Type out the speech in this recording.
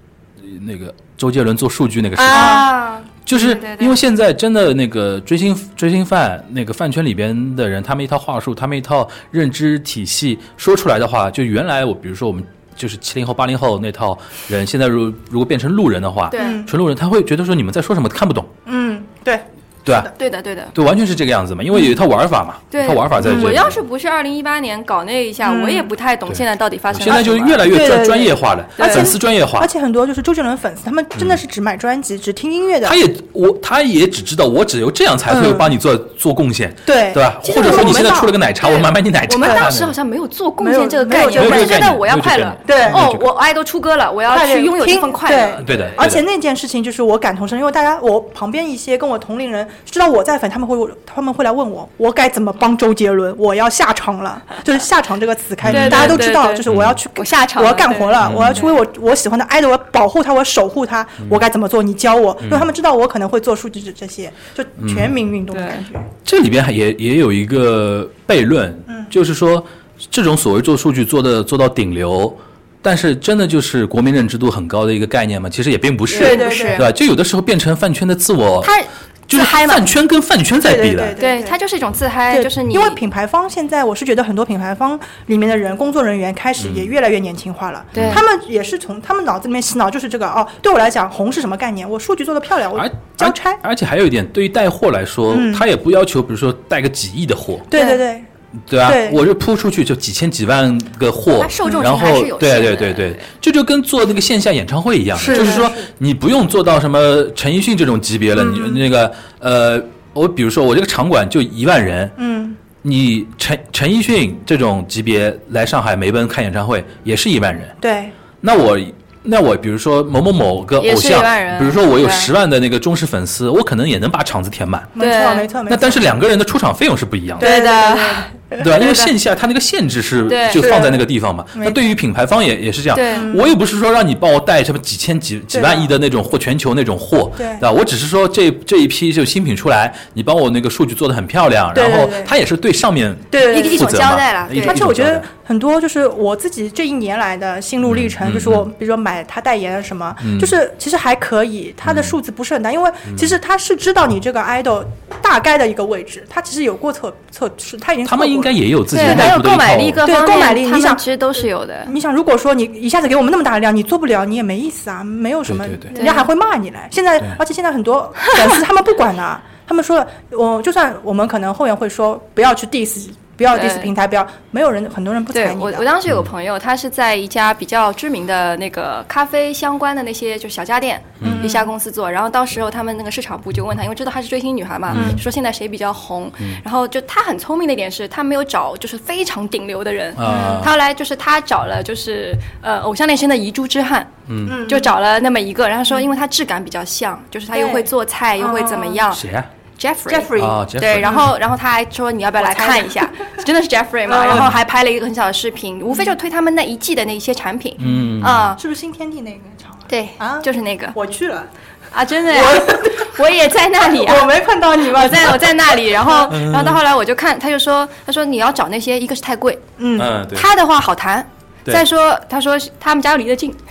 呃那个周杰伦做数据那个事情，嗯啊，就对是对对因为现在真的那个追星追星饭那个饭圈里边的人，他们一套话术，他们一套认知体系说出来的话，就原来我比如说我们就是七零后八零后那套人，现在如如果变成路人的话，对嗯纯路人他会觉得说你们在说什么看不懂，嗯，对，对嗯吧？对的对的。对，完全是这个样子嘛，因为有一套玩法嘛，对嗯一套玩法在这里。我要是不是二零一八年搞那一下，嗯我也不太懂对现在到底发生了现在就是什么越来越对对专对专业化了，对粉丝专业化而。且很多就是周杰伦粉丝，他们真的是只买专辑，只听音 乐的他。也我他也只知道我只有这样才会嗯帮你做、做贡献，对对吧？其或实者说我你们现在当出了个奶茶，我买买你奶茶。 啊我们当时好像没有做贡献这个概念，没有我没们有这个觉概得念我要快乐，没有这个概念哦，我 idol 出歌了，我要快乐去拥有这听份快乐对，的，而对的且那件事情就是我感同身受，因为大家我旁边一些跟我同龄人知道我在粉，他们会他们会来问我，我该怎么帮周杰伦？我要下场了， 就是下场这个词开对头，对大家都知道，对对嗯就是我要去我下场我了要干活了，我要去为我我喜欢的 idol，我要保护他，我要守护他，嗯我该怎么做？你教我，因为他们知道我可能会做数据这这些，就嗯全民运动的感觉。这里边还也也有一个悖论，嗯就是说这种所谓做数据做的做到顶流，但是真的就是国民认知度很高的一个概念吗？其实也并不是，对对不是对对吧？就有的时候变成饭圈的自我，他就是嗨嘛饭圈跟饭圈在比了。对对他就是一种自嗨，对，哎就是你因为品牌方现在，我是觉得很多品牌方里面的人，工作人员开始嗯也越来越年轻化了。对他们也是从他们脑子里面洗脑，就是这个哦。对我来讲，红是什么概念？我数据做的漂亮，我而交嗯差而。而且还有一点，对于带货来说，他也不要求，比如说带个几亿的货，对对对对，对啊，对我就铺出去就几千几万个货它受众，群然还后是有对限对的对对，这就跟做那个线下演唱会一样，是就是的说你不用做到什么陈奕迅这种级别了，嗯你那个呃，我比如说我这个场馆就一万人，嗯，你陈陈奕迅这种级别来上海梅奔看演唱会也是一万人，对那我。那我比如说某某某个也偶是像一万，人比如说我有对十万的那个忠实粉丝，我可能也能把场子填满。没对错没错没那错。但是两个人的出场费用是不一样的。对的， 对吧？因为线下它那个限制是对就放在是那个地方嘛。没那对于品牌方也也是这样对。我又不是说让你帮我带什么几千几几对的万亿的那种货，全球那种货，对吧？我只是说这这一批就新品出来，你帮我那个数据做的很漂亮，对然对后对它也是对上面对一个一负种责交嘛代啦一种对而一且种我觉交得代很多就是我自己这一年来的心路历嗯程，就是我比如说买他代言什么，就是其实还可以，他嗯的数字不是很大，因为其实他是知道你这个 idol 大概的一个位置，他其实有过测测试，他已经测他们过应了该也有自己对，还内有部的购买一力套各对方面，购买力他你们想其实都是有的。你想，如果说你一下子给我们那么大的量，你做不了，你也没意思啊，没有什么，对对对人家还会骂你嘞。现在，而且现在很多粉丝他们不管了，他们说，我就算我们可能后面会说不要去 diss，不要对 diss 平台，不要，没有人，很多人不对睬你我，我的。当时有个朋友，他是在一家比较知名的那个咖啡相关的那些就小家电、一家公司做，然后到时候他们那个市场部就问他，因为知道她是追星女孩嘛，说现在谁比较红，然后就他很聪明的一点是，他没有找就是非常顶流的人，啊他后来就是他找了就是呃偶像练习生的遗珠之汉，嗯，就找了那么一个，然后说因为他质感比较像，就是他又嗯对嗯会做菜又会怎么样谁啊？ ，Jeffrey。 Jeffrey，啊对， ，Jeffrey，然后然后他还说你要不要来看一下，真的是 Jeffrey 嘛？嗯然后还拍了一个很小的视频，无非就推他们那一季的那一些产品，嗯，啊，是不是新天地那个场啊？对啊，就是那个我去了，啊，真的呀， 我也在那里啊 我。没碰到你吧？我在我在 那里，然后然后到后来我就看，他就说他说你要找那些一个是太贵，嗯，嗯，对，他的话好谈，对再说他说是他们家又离得近，